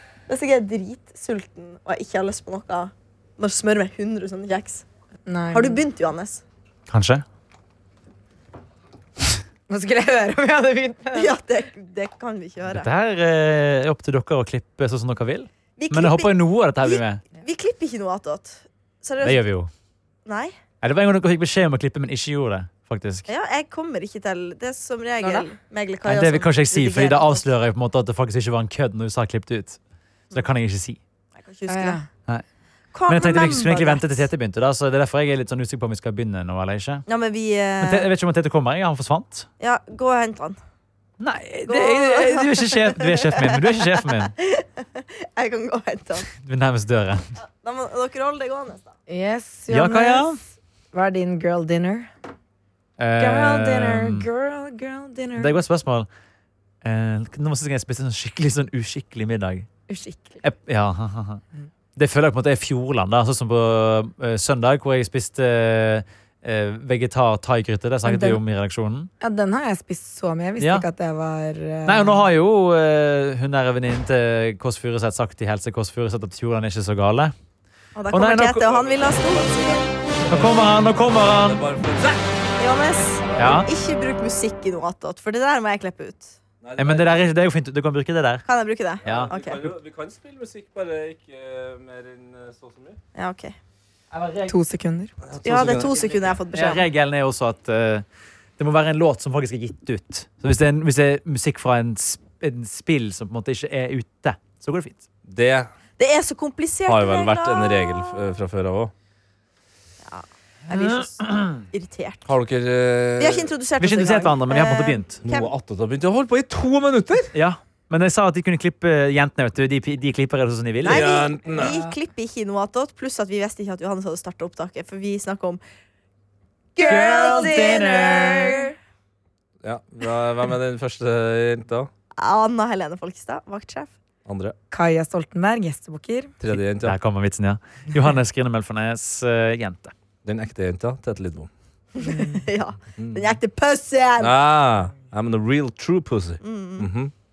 Hvis jeg er dritsulten og jeg ikke har lyst på noe, bare smør meg 100 sånne kjeks. Nei. Har du begynt, Johannes? Kanskje? Nå skulle jeg høre om jeg hadde begynt med det. Ja, det, det kan vi ikke Dette høre. her eh, er opp til dere å klippe sånn som dere vil. Vi Men jeg håper klipper, jo noe av dette her blir med. vi klipper ikke noe attåt. Det Seriøst? gjør vi jo. Nei. Nei, det var en gang dere fikk beskjed om å klippe, men ikke gjorde det. faktisk. Ja, jeg kommer ikke til det er som Når da? regel meg eller Nei, Kaja det vil som kanskje jeg si, fordi redigerer da attåt. avslører jeg på en måte at det faktisk ikke var en kødd når du sa klippet ut. Så det kan jeg ikke si. Jeg kan ikke Ja, huske ja. det. Nei. Hva Men jeg tenkte vi med skulle egentlig Membernet? vente til Tete begynte. da, så det er derfor jeg er litt sånn usikker på om vi skal begynne nå eller ikke. Ja, men vi Men eh, Tete- jeg vet ikke om Tete kommer. Jeg, han forsvant. Ja, gå og hent han. Nei, det, jeg, jeg, du, er ikke sjef, du er sjefen min, men du er ikke sjefen min. Jeg kan gå og hente han. Du er nærmest døren. Da må dere holde det gående. da. Yes, Ja, Johannes. Kaja? Hva er din girl dinner? Eh, Girl dinner, Ehm, girl, girl dinner. Det er et godt spørsmål. Eh, nå må jeg si at jeg spiste en sånn skikkelig sånn uskikkelig middag. Uskikkelig. Jeg, ja, Det føler jeg på en måte er Fjordland. da, Sånn som på eh, søndag, hvor jeg spiste eh, vegetar-thaigryte. Det snakket Men vi den- om i redaksjonen. Ja, den har jeg spist så mye. Jeg visste Ja. ikke at det var eh, Nei, og Nå har jo eh, hun der venninnen til Kåss Furuseth sagt i Helse Kåss Furuseth at Fjordland er ikke så gale. Og da Å, nei, kommer nå- Tete, og han vil ha stol. Nå kommer han, nå kommer han! Johannes, Ja. ikke bruk musikk i noe attåt, for det der må jeg klippe ut. Eh, Men det, der er, ikke- det er jo fint. Du kan bruke det der. Kan jeg bruke det? Ja. Ok. Du, kan jo, du kan spille musikk, bare ikke eh, mer enn eh, så og så mye. Ja, ok. to sekunder. Ja, det er to sekunder jeg har fått beskjed Ja, om. regelen er også at eh, det må være en låt som faktisk er gitt ut. Så hvis det er, en, hvis det er musikk fra en, sp en spill som på en måte ikke er ute, så går det fint. Det Det er så komplisert. har vel vært en regler. regel f- eh, fra før av òg. Jeg blir så s- irritert. Har dere eh, Vi har ikke introdusert Vi har ikke introdusert hverandre, men vi har på en måte begynt. Hvem- Noe attåt har begynt å holde på i to minutter! Ja, men jeg sa at de kunne klippe jentene, vet du. De, de klipper det sånn de vil. Eh, Nei, vi, Jentene. vi klipper ikke noe attåt, pluss at vi visste ikke at Johannes hadde starta opptaket, for vi snakker om Girl dinner! Ja, da, Hvem er den første jenta? Anna Helene Folkestad, vaktsjef. Andre? Kaja Stoltenberg, gjestebukker. Tredje jenta? Der kommer vitsen, ja. Johannes Grinemel Fornes, eh, jente. Den ekte jenta? Tete Lidbom. ja. Mm. Den ekte pussyen! Ah, I'm a real true pussy. Mhm.